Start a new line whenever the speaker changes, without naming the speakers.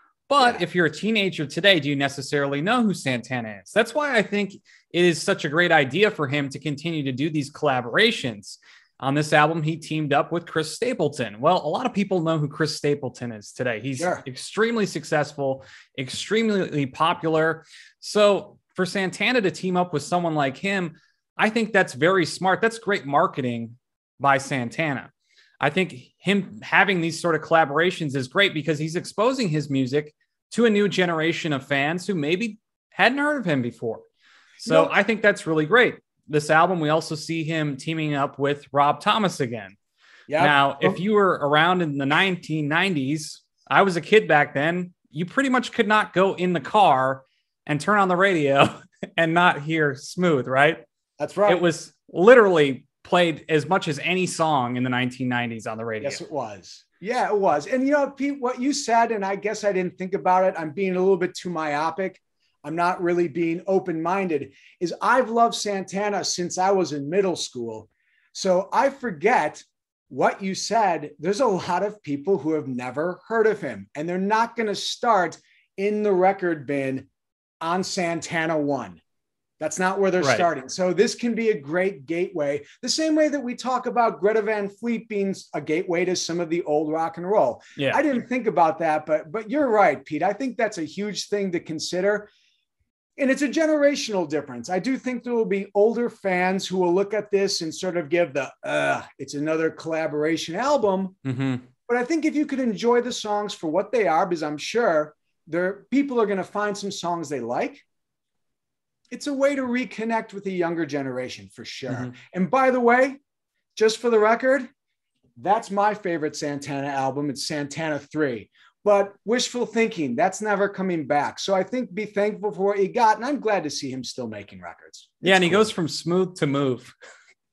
But yeah. if you're a teenager today, do you necessarily know who Santana is? That's why I think it is such a great idea for him to continue to do these collaborations. On this album, he teamed up with Chris Stapleton. Well, a lot of people know who Chris Stapleton is today. He's sure. extremely successful, extremely popular. So for Santana to team up with someone like him, I think that's very smart. That's great marketing by Santana. I think him having these sort of collaborations is great because he's exposing his music to a new generation of fans who maybe hadn't heard of him before. So. I think that's really great this album, we also see him teaming up with Rob Thomas again. Yeah. Now, if you were around in the 1990s, I was a kid back then. You pretty much could not go in the car and turn on the radio and not hear smooth, right?
That's right.
It was literally played as much as any song in the 1990s on the radio.
Yes, it was. Yeah, it was. And you know, Pete, what you said, and I guess I didn't think about it. I'm being a little bit too myopic. I'm not really being open minded, is I've loved Santana since I was in middle school. So I forget what you said. There's a lot of people who have never heard of him, and they're not going to start in the record bin on Santana 1. That's not where they're right. starting. So this can be a great gateway. The same way that we talk about Greta Van Fleet being a gateway to some of the old rock and roll. Yeah. I didn't think about that, but but you're right, Pete. I think that's a huge thing to consider and it's a generational difference. I do think there will be older fans who will look at this and sort of give the, uh, it's another collaboration album. Mm-hmm. But I think if you could enjoy the songs for what they are, because I'm sure there people are going to find some songs they like. It's a way to reconnect with the younger generation for sure. Mm-hmm. And by the way, just for the record, that's my favorite Santana album. It's Santana 3 but wishful thinking that's never coming back. So i think be thankful for what you got and i'm glad to see him still making records.
It's yeah and he goes from smooth to move